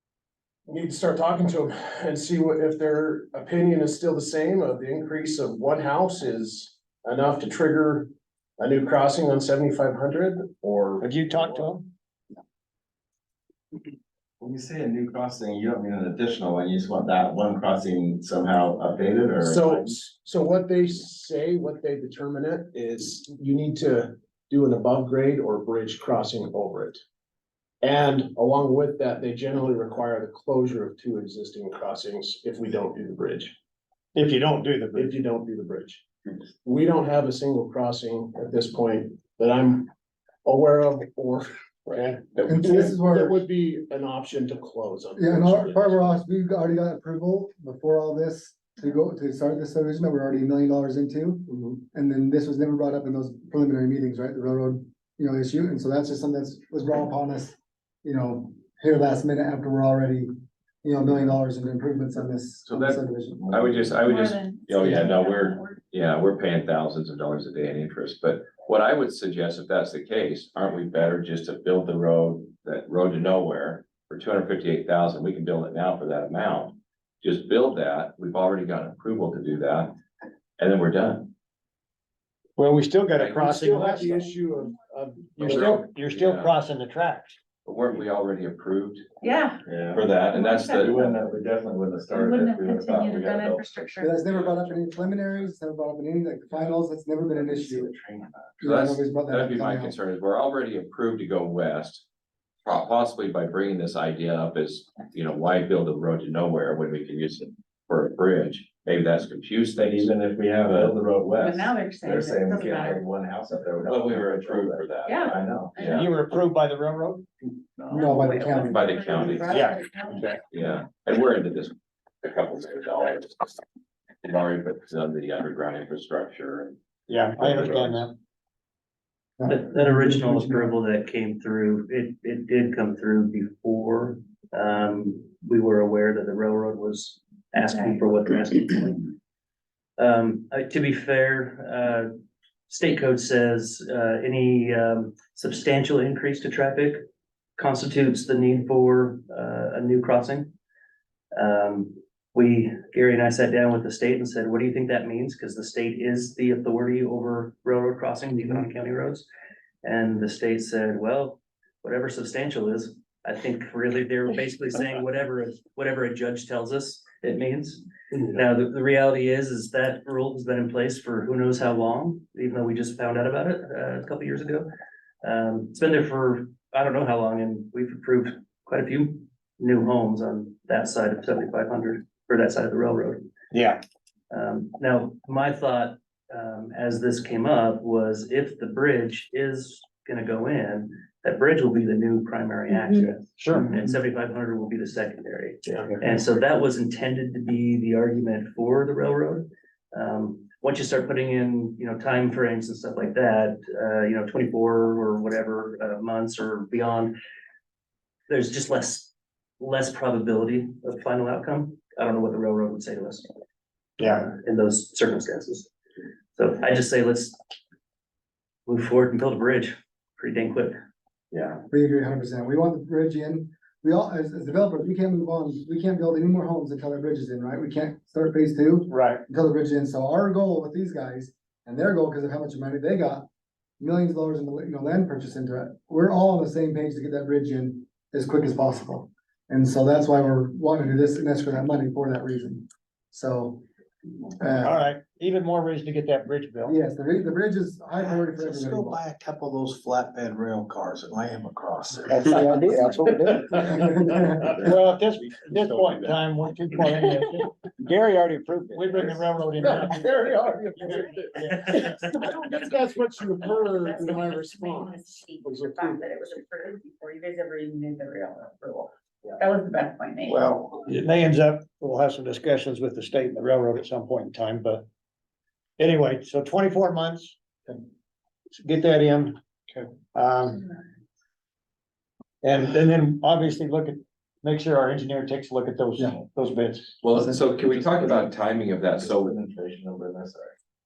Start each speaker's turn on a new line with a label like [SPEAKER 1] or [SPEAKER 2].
[SPEAKER 1] Need to start talking to them and see what, if their opinion is still the same of the increase of one house is enough to trigger a new crossing on seventy-five hundred or.
[SPEAKER 2] Have you talked to them?
[SPEAKER 3] When you say a new crossing, you don't mean an additional one, you just want that one crossing somehow updated or?
[SPEAKER 1] So, so what they say, what they determine it is you need to do an above grade or bridge crossing over it. And along with that, they generally require the closure of two existing crossings if we don't do the bridge,
[SPEAKER 2] If you don't do the
[SPEAKER 1] if
[SPEAKER 2] bridge,
[SPEAKER 1] you don't do the bridge. We don't have a single crossing at this point that I'm aware of or
[SPEAKER 2] okay?
[SPEAKER 1] that we
[SPEAKER 4] This is
[SPEAKER 1] can-
[SPEAKER 4] where-
[SPEAKER 1] that would be an option to close.
[SPEAKER 4] Yeah, and our, part of our
[SPEAKER 1] unfortunately.
[SPEAKER 4] office, we've already got approval before all this to go, to start this subdivision that we're already a million dollars into.
[SPEAKER 5] Mm-hmm.
[SPEAKER 1] Mhm.
[SPEAKER 4] And then this was never brought up in those preliminary meetings, right, the railroad, you know, issue, and so that's just something that's, was brought upon us. You know, here last minute after we're already, you know, a million dollars in improvements on this
[SPEAKER 5] So
[SPEAKER 4] on this
[SPEAKER 5] that-
[SPEAKER 4] subdivision.
[SPEAKER 5] I would just, I would
[SPEAKER 6] More
[SPEAKER 5] just,
[SPEAKER 6] than-
[SPEAKER 5] oh yeah, no, we're, yeah, we're paying thousands of dollars a day in interest, but what I would suggest, if that's the case, aren't we better just to build the road, that road to nowhere for two hundred fifty-eight thousand, we can build it now for that amount. Just build that, we've already got approval to do that, and then we're done.
[SPEAKER 2] Well, we still got
[SPEAKER 5] Right,
[SPEAKER 2] a
[SPEAKER 5] we
[SPEAKER 2] crossing
[SPEAKER 1] Still have
[SPEAKER 2] west.
[SPEAKER 1] the
[SPEAKER 2] though.
[SPEAKER 1] issue of, of.
[SPEAKER 2] You're still, you're still
[SPEAKER 5] Yeah.
[SPEAKER 2] crossing the tracks.
[SPEAKER 5] But weren't we already approved
[SPEAKER 6] Yeah,
[SPEAKER 3] Yeah.
[SPEAKER 5] for that, and that's
[SPEAKER 3] We
[SPEAKER 5] the,
[SPEAKER 3] wouldn't have, we definitely wouldn't have
[SPEAKER 6] we
[SPEAKER 3] started.
[SPEAKER 6] wouldn't
[SPEAKER 3] if
[SPEAKER 6] have
[SPEAKER 3] we would have thought
[SPEAKER 6] continued to
[SPEAKER 3] we got
[SPEAKER 6] build
[SPEAKER 4] But
[SPEAKER 3] built.
[SPEAKER 6] infrastructure.
[SPEAKER 4] That's never brought up in any preliminaries, never brought up in any like finals, that's never been an issue.
[SPEAKER 5] So
[SPEAKER 4] Yeah,
[SPEAKER 5] that's-
[SPEAKER 4] nobody's brought that
[SPEAKER 5] that'd
[SPEAKER 4] up
[SPEAKER 5] be
[SPEAKER 4] until
[SPEAKER 5] my
[SPEAKER 4] now.
[SPEAKER 5] concern, is we're already approved to go west. po- Possibly by bringing this idea up is, you know, why build a road to nowhere when we can use it for a bridge? Maybe that's confused
[SPEAKER 3] But
[SPEAKER 5] things,
[SPEAKER 3] Even if we have a, the road
[SPEAKER 6] But
[SPEAKER 3] west,
[SPEAKER 6] now they're saying
[SPEAKER 3] they're
[SPEAKER 6] it
[SPEAKER 3] saying
[SPEAKER 6] doesn't
[SPEAKER 3] we can't have
[SPEAKER 6] matter.
[SPEAKER 3] one house up there.
[SPEAKER 5] but we were approved for that.
[SPEAKER 6] Yeah.
[SPEAKER 3] I know.
[SPEAKER 6] I
[SPEAKER 5] Yeah.
[SPEAKER 6] know.
[SPEAKER 2] You were approved by the railroad?
[SPEAKER 4] No, by the
[SPEAKER 6] it
[SPEAKER 4] county.
[SPEAKER 5] By the county,
[SPEAKER 2] yeah.
[SPEAKER 5] Yeah, and we're into this, a couple million dollars. We've already put some of the underground infrastructure and
[SPEAKER 2] Yeah, I understand that.
[SPEAKER 7] That, that original approval that came through, it, it did come through before, um, we were aware that the railroad was asking for what they're asking for. Um, uh, to be fair, uh, state code says, uh, any, um, substantial increase to traffic constitutes the need for, uh, a new crossing. Um, we, Gary and I sat down with the state and said, what do you think that means? Because the state is the authority over railroad crossings, even on county roads. And the state said, well, whatever substantial is, I think really they were basically saying whatever, whatever a judge tells us it means. Now, the, the reality is, is that rule has been in place for who knows how long, even though we just found out about it, uh, a couple years ago. Um, it's been there for, I don't know how long, and we've approved quite a few new homes on that side of seventy-five hundred, or that side of the railroad.
[SPEAKER 2] Yeah,
[SPEAKER 7] Um, now, my thought, um, as this came up was if the bridge is gonna go in, that bridge will be the new primary access.
[SPEAKER 2] sure.
[SPEAKER 7] And seventy-five hundred will be the secondary.
[SPEAKER 1] Yeah.
[SPEAKER 7] And so that was intended to be the argument for the railroad. Um, once you start putting in, you know, time frames and stuff like that, uh, you know, twenty-four or whatever, uh, months or beyond. There's just less, less probability of final outcome. I don't know what the railroad would say to us.
[SPEAKER 2] Yeah.
[SPEAKER 7] uh, In those circumstances. So I just say, let's. Move forward and build a bridge pretty dang quick.
[SPEAKER 4] We agree hundred percent. We want the bridge in. We all, as, as developers, we can't move on. We can't build any more homes until the bridge is in, right? We can't start phase two
[SPEAKER 2] Right.
[SPEAKER 4] until the bridge is in. So our goal with these guys and their goal, because of how much money they got, millions of dollars in, you know, land purchase into it. We're all on the same page to get that bridge in as quick as possible. And so that's why we're wanting to do this and that's for that money for that reason. So.
[SPEAKER 2] All
[SPEAKER 4] Uh,
[SPEAKER 2] right, even more reason to get that bridge built.
[SPEAKER 4] yes, the, bri- the bridge is high priority for
[SPEAKER 8] Let's go
[SPEAKER 4] everybody.
[SPEAKER 8] buy a couple of those flatbed rail cars and lay them across it.
[SPEAKER 2] That's the idea, that's what we're doing. Well, at this, at this point in time, we're too far in this. Gary already approved it. We bring the railroad in. now.
[SPEAKER 1] Very hard. That's what you heard in my response. was
[SPEAKER 6] The fact
[SPEAKER 1] approved.
[SPEAKER 6] that it was approved before you guys ever even knew the real rule. That was the best point made.
[SPEAKER 8] Well,
[SPEAKER 2] It may end up, we'll have some discussions with the state and the railroad at some point in time, but. Anyway, so twenty-four months. Get that in.
[SPEAKER 1] Okay.
[SPEAKER 2] Um, and, and then obviously look at, make sure our engineer takes a look at those,
[SPEAKER 4] Yeah.
[SPEAKER 2] those bids.
[SPEAKER 5] Well, so can we talk about timing of that?
[SPEAKER 3] Just put
[SPEAKER 5] So,
[SPEAKER 3] an inflation number in there, sorry.